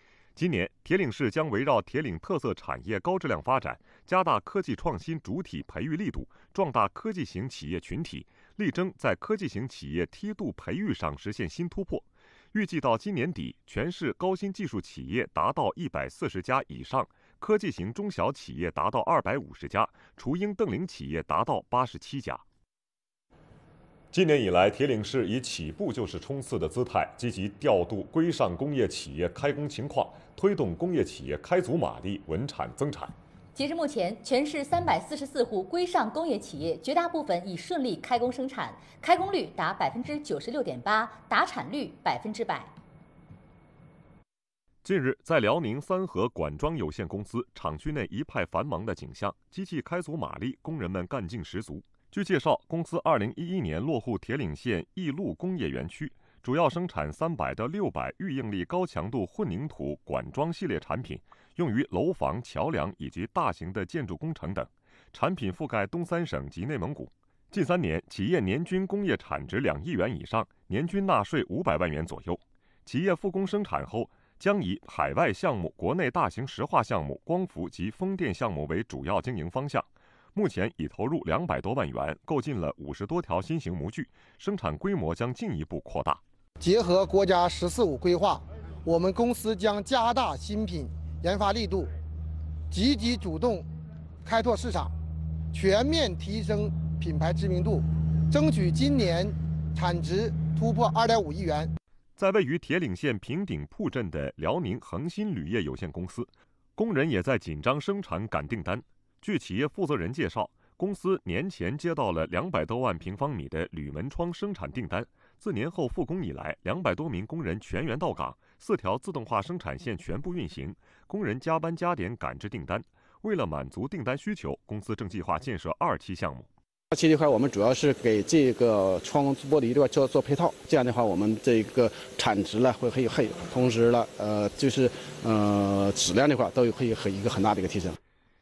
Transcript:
今年，铁岭市将围绕铁岭特色产业高质量发展，加大科技创新主体培育力度，壮大科技型企业群体，力争在科技型企业梯度培育上实现新突破。预计到今年底，全市高新技术企业达到一百四十家以上。科技型中小企业达到二百五十家，雏鹰瞪羚企业达到八十七家。今年以来，铁岭市以起步就是冲刺的姿态，积极调度规上工业企业开工情况，推动工业企业开足马力、稳产增产。截至目前，全市三百四十四户规上工业企业，绝大部分已顺利开工生产，开工率达百分之九十六点八，达产率百分之百。近日，在辽宁三河管桩有限公司厂区内一派繁忙的景象，机器开足马力，工人们干劲十足。据介绍，公司2011年落户铁岭县义路工业园区，主要生产300到600预应力高强度混凝土管桩系列产品，用于楼房、桥梁以及大型的建筑工程等。产品覆盖东三省及内蒙古。近三年，企业年均工业产值两亿元以上，年均纳税五百万元左右。企业复工生产后。将以海外项目、国内大型石化项目、光伏及风电项目为主要经营方向。目前已投入两百多万元，购进了五十多条新型模具，生产规模将进一步扩大。结合国家“十四五”规划，我们公司将加大新品研发力度，积极主动开拓市场，全面提升品牌知名度，争取今年产值突破二点五亿元。在位于铁岭县平顶铺镇的辽宁恒鑫铝业有限公司，工人也在紧张生产赶订单。据企业负责人介绍，公司年前接到了两百多万平方米的铝门窗生产订单。自年后复工以来，两百多名工人全员到岗，四条自动化生产线全部运行，工人加班加点赶制订单。为了满足订单需求，公司正计划建设二期项目。二期这块我们主要是给这个窗玻璃这块做做配套，这样的话我们这个产值呢会会会，同时呢呃就是呃质量这块都会有一个很大的一个提升。